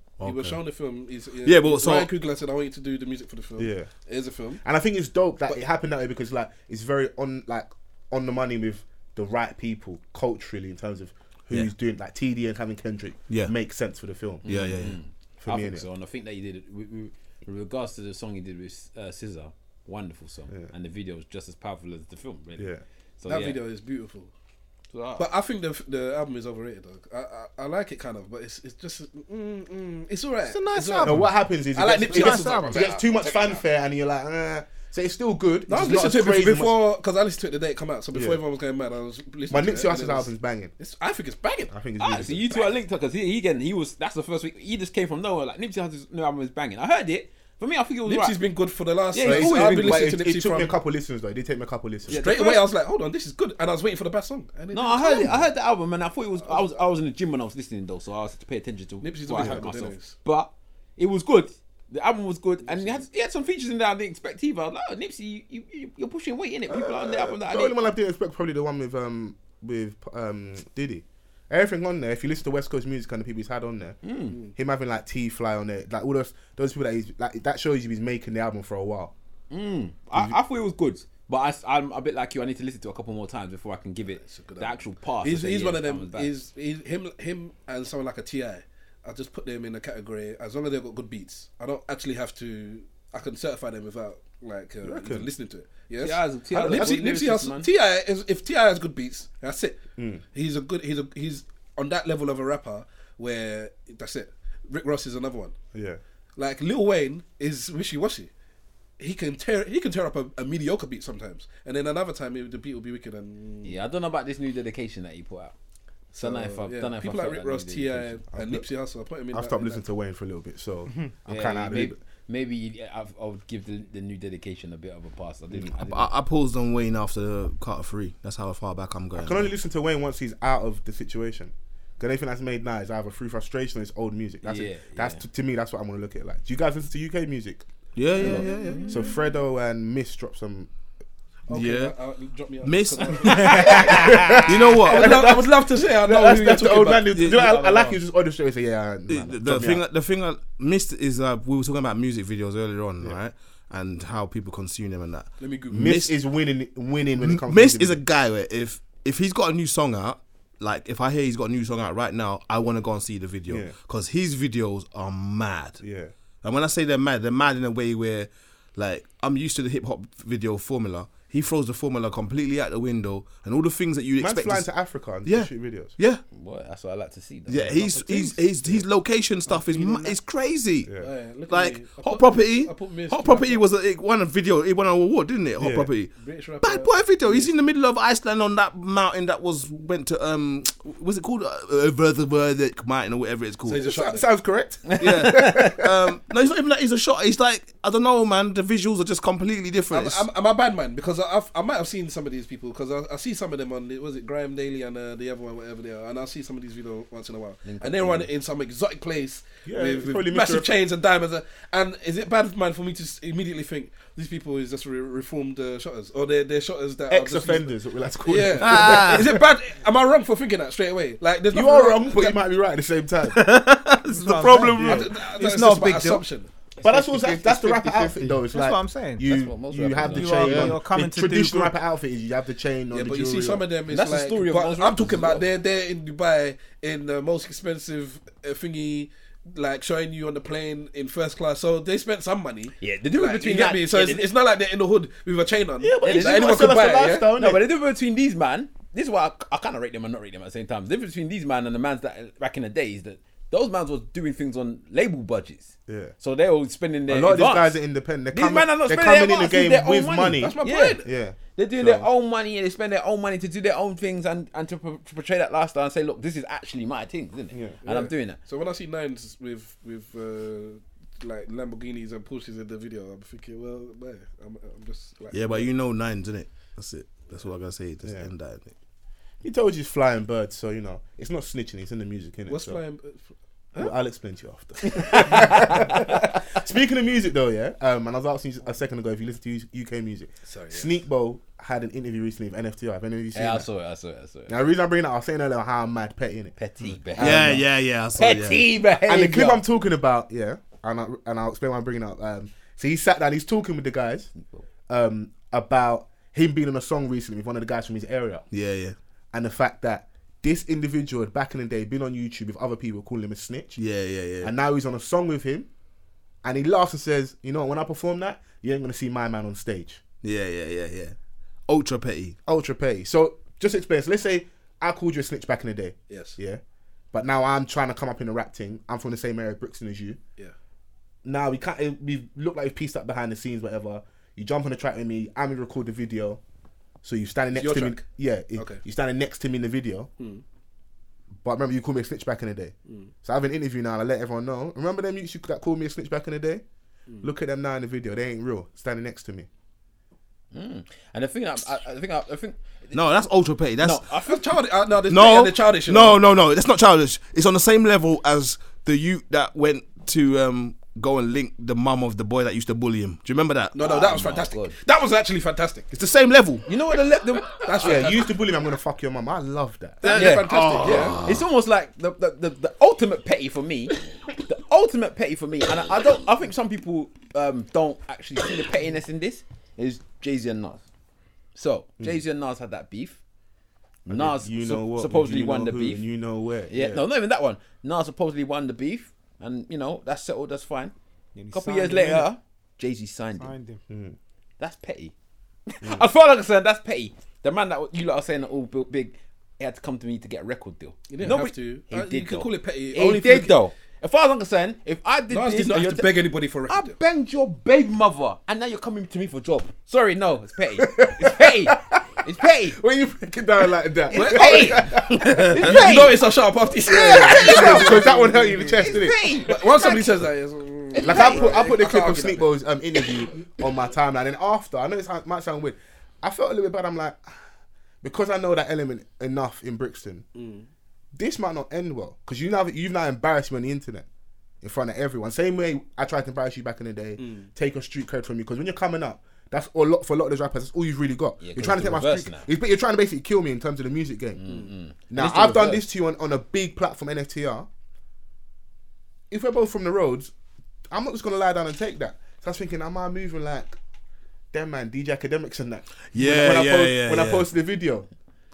He was Okay. shown the film. He's, Yeah, but so- Ryan Coogler said, "I want you to do the music for the film." Yeah. Oh, here's a film. And I think it's dope that it happened that way because like it's very on like on the money with the right people culturally in terms of who's Yeah. doing like TD and having Kendrick Yeah. make sense for the film. Yeah, yeah, yeah. For I me, think innit? so, and I think that he did it with, with, with regards to the song he did with uh, Scissor. Wonderful song, and the video was just as powerful as the film. Really. Yeah. So that yeah. video is beautiful. But I think the the album is overrated. Though. I, I I like it kind of, but it's it's just mm, mm, it's alright. It's a nice alright. album. No, what happens is I like it, gets, Nipsey it, gets, Hussle's album. it gets too much fanfare, and you're like, eh. so it's still good. No, I it's was just not listening to as it crazy much- before because I listened to it the day it come out. So before Yeah. everyone was going mad, I was listening. My to it, Nipsey and Hussle's it was- album's banging. It's, I think it's banging. I think it's really Ah, so good. you two are linked up because he, he again he was that's the first week he just came from nowhere like Nipsey Hussle's new album is banging. I heard it. For me, I think it was Nipsey's right. been good for the last. Yeah, like, he's always I've been been good. It, listening to it Nipsey took me a from couple listens though. It did take me a couple listens. straight away. I was like, hold on, this is good, and I was waiting for the best song. And it No, didn't I come. heard it. I heard the album, and I thought it was. I was I was in the gym when I was listening though, so I had to pay attention to Nipsey's what I always heard had good myself. demos. But it was good. The album was good, and he had, he had some features in there I didn't expect either. I was like, oh, Nipsey, you, you you're pushing weight in it. People are on the album that I The only didn't. one I didn't expect probably the one with um with um Diddy. Everything on there, if you listen to West Coast music and the people he's had on there, Hmm. him having like T Fly on there, like all those those people that he's like that shows you he's making the album for a while. Mm. I, I thought it was good, but I, am a bit like you. I need to listen to it a couple more times before I can give it a good the album. actual pass. He's, and say, he's yeah, one of this album's them. bad. He's, he's him him and someone like a Ti. I just put them in a category as long as they've got good beats. I don't actually have to. I can certify them without like uh, even listening to it. Yes. T.I. 's- And T.I. 's a Nipsey, good Nipsey lyricist, has man. Hmm. Ti is if Ti has good beats, that's it. He's a good. He's a he's on that level of a rapper where that's it. Rick Ross is another one. Yeah. Like Lil Wayne is wishy washy. He can tear he can tear up a, a mediocre beat sometimes, and then another time the beat will be wicked and yeah, I don't know about this new dedication that he put out. Don't know if I, yeah, don't know if I people felt like that Rick new Ross, Ti, dedication. and Nipsey Hussle. I put him in. I've that- stopped in listening that. to Wayne for a little bit, so I'm Yeah, kind of out of maybe, it. maybe you- I've, I'll give the, the new dedication a bit of a pass. I Mm. didn't. I didn't I, I paused on Wayne after Carter three. That's how far back I'm going. I can only listen to Wayne once he's out of the situation. Because anything that's made now is either through frustration or it's old music. That's Yeah, it. That's yeah. to, to me. That's what I'm gonna look at. it Like, do you guys listen to UK music? yeah, yeah, yeah, yeah. So Fredo and Miss dropped some. Okay, Yeah. I- I'll- drop me out. Miss, I you know what? would, love, I would love to say I know that's who you're that's the talking old about. man. who- do you know, I, I like it. Just audio straight and say, yeah. nah, nah, the, the drop me thing, out. the thing I missed is uh, we were talking about music videos earlier on, right? And how people consume them and that. Let me Google. Miss is winning, winning when it comes. Miss to is a guy where if if he's got a new song out, like if I hear he's got a new song out right now, I want to go and see the video Yeah. because his videos are mad. yeah. And when I say they're mad, they're mad in a way where, like, I'm used to the hip hop video formula. He throws the formula completely out the window, and all the things that you'd Man's expect. flying to- to Africa and Yeah. shoot videos. yeah, Boy, that's what I like to see. Though. yeah. He's he's his his location stuff is ma- is crazy. Yeah, look at Like me. I Hot put- Property, I put Miss Hot Black Property was a, it won a video, it won an award, didn't it? Hot Yeah. Property, British rapper. bad boy video. He's in the middle of Iceland on that mountain that was went to um, was it called uh, uh, Vrðavík Mountain or whatever it's called? he's a shot. Sounds correct. yeah. Um, no, it's not even that he's a shot. He's like I don't know, man. The visuals are just completely different. I'm, It's- I'm, I'm a bad man because I, I've, I might have seen some of these people because I, I see some of them on the- was it Graham Daly and uh, the other one whatever they are and I see some of these videos once in a while and they run it in some exotic place Yeah, it's with, with probably Mr. massive Rep- chains and diamonds uh, and is it bad man for me to s- immediately think these people is just re- reformed uh, shotters or they're, they're shotters that are just- Ex-offenders, what we like to call yeah them. Ah. is it bad am I wrong for thinking that straight away like there's You nothing are wrong, but you might be right at the same time. it's the problem. I with- d- d- It's that's not just a my big deal. assumption But that's what's It's that's the 50-50. rapper outfit though. It's That's like what I'm saying. You That's what most you rappers have are the like. chain. You are- on. you're coming The to do traditional good. rapper outfit is you have the chain on Yeah, the but you see jewelry some on. of them. It's that's the like, story of but most I'm rappers talking as about well. they're they're in Dubai in the most expensive uh, thingy, like showing you on the plane in first class. So they spent some money. Yeah, the difference Like, between you get that- me. So yeah, it's, the- it's not like they're in the hood with a chain on. Yeah, but it's- anyone That's could the buy it. Yeah? lifestyle, no, innit? but the difference between these man, this is why I, I kind of rate them and not rate them at the same time. The difference between these man and the man's that back in the day is that those mans was doing things on label budgets. Yeah. So they were spending their A lot of these advance. guys are independent. These They're man are coming, not they're spending coming their in the advance, it's their game own with money. money. That's my Yeah. point. Yeah. They're doing their own money and they spend their own money to do their own things and, and to, pro- to portray that lifestyle and say, look, this is actually my thing, isn't it? and I'm doing that. So when I see nines with with uh, like Lamborghinis and Porsches in the video, I'm thinking, well, man, I'm, I'm just like Yeah, but you know nines, isn't it? That's it. That's what I gotta say. Just end that. innit? He told you it's flying bird, so you know it's not snitching. It's in the music, innit? what's uh, so. flying? Well, I'll explain to you after. Speaking of music, though, yeah, um, and I was asking you a second ago if you listen to U- UK music. Sorry, yeah. Sneak Bowl had an interview recently with NFTR. Have any of you seen Yeah, I that? saw it, I saw it, I saw it. Now, the reason I bring that, I was saying earlier how I'm mad petty in it. Petty behavior. Yeah, yeah, yeah. I saw, yeah. Petty behavior. And the clip I'm talking about, yeah, and I, and I'll explain why I'm bringing it up. Um, so he sat down, he's talking with the guys um, about him being on a song recently with one of the guys from his area, Yeah, yeah, and the fact that this individual had back in the day been on YouTube with other people calling him a snitch. yeah, yeah, yeah. and now he's on a song with him, and he laughs and says, "You know, when I perform that, you ain't gonna see my man on stage." Yeah, yeah, yeah, yeah. Ultra petty. Ultra petty. So just explain. So let's say I called you a snitch back in the day. Yes. Yeah. But now I'm trying to come up in the rap thing. I'm from the same area of Brixton as you. Yeah. Now we can't. eh, We look like we've pieced up behind the scenes, whatever. You jump on the track with me. I'm gonna record the video. So you standing next your to me. track? Yeah. it- Okay. Hmm. You standing next to me in the video. But remember, you called me a snitch back in the day. So I have an interview now. and I let everyone know. Remember them youths you that called me a snitch back in the day? Hmm. Look at them now in the video. They ain't real. Standing next to me. And the thing that I, I think I, I think No, that's ultra petty. That's no, I That's childish. Uh, no, there's no, the childish. in No, it. no, no. That's not childish. It's on the same level as the you that went to um go and link the mum of the boy that used to bully him. Do you remember that? no, no. That was fantastic. God. That was actually fantastic. It's the same level. you know what the, le- the That's Yeah, fantastic. you used to bully me. I'm gonna fuck your mum. I love that. That- Yeah. that's fantastic. Oh. Yeah. It's almost like the the, the, the ultimate petty for me. The ultimate petty for me, and I, I don't. I think some people um, don't actually see the pettiness in this. Is Jay Z and Nas. So Jay Z and Nas had that beef. Nas Hmm. You sup- know what? supposedly you won know the who, beef. and You know where? yeah, no, not even that one. Nas supposedly won the beef, and you know that's settled. That's fine. And he couple signed years him, later, Jay Z signed him. innit? Signed him. That's petty. Hmm. as far as I'm concerned, that's petty. The man that you lot are saying that all built big, he had to come to me to get a record deal. You didn't have to. He Uh, you did could though. call it petty, He only if you did look at- though. As far as I'm concerned, if I did Nas this, did and not have uh, you're to t- beg anybody for a I record deal. banged your baby mother, and now you're coming to me for a job. Sorry, no, it's petty. It's petty. It's petty. When you break it down like that, It's petty. It's petty. You notice I shut up after he said that. because that one hurt you in the chest, didn't It's it? petty. But Once somebody says that, yes. mm, Like I put, I I put the clip of can't argue that bit. Sneakbo's um, interview on my timeline, and after I know it sound- might sound weird, I felt a little bit bad. I'm like, because I know that element enough in Brixton, Mm. this might not end well because you now you've now embarrassed me on the internet in front of everyone. Same way I tried to embarrass you back in the day, Mm. taking street cred from you because when you're coming up. That's a lot for a lot of those rappers. That's all you've really got. you're 'cause trying to it's the take my reverse street. now. You're, you're trying to basically kill me in terms of the music game. Now it's the I've done reverse. this to you on, on a big platform, NFTR if we're both from the roads, I'm not just gonna lie down and take that. So I was thinking, am I moving like them man, DJ academics and that? Yeah, when I yeah, post, yeah, When I yeah. posted the video,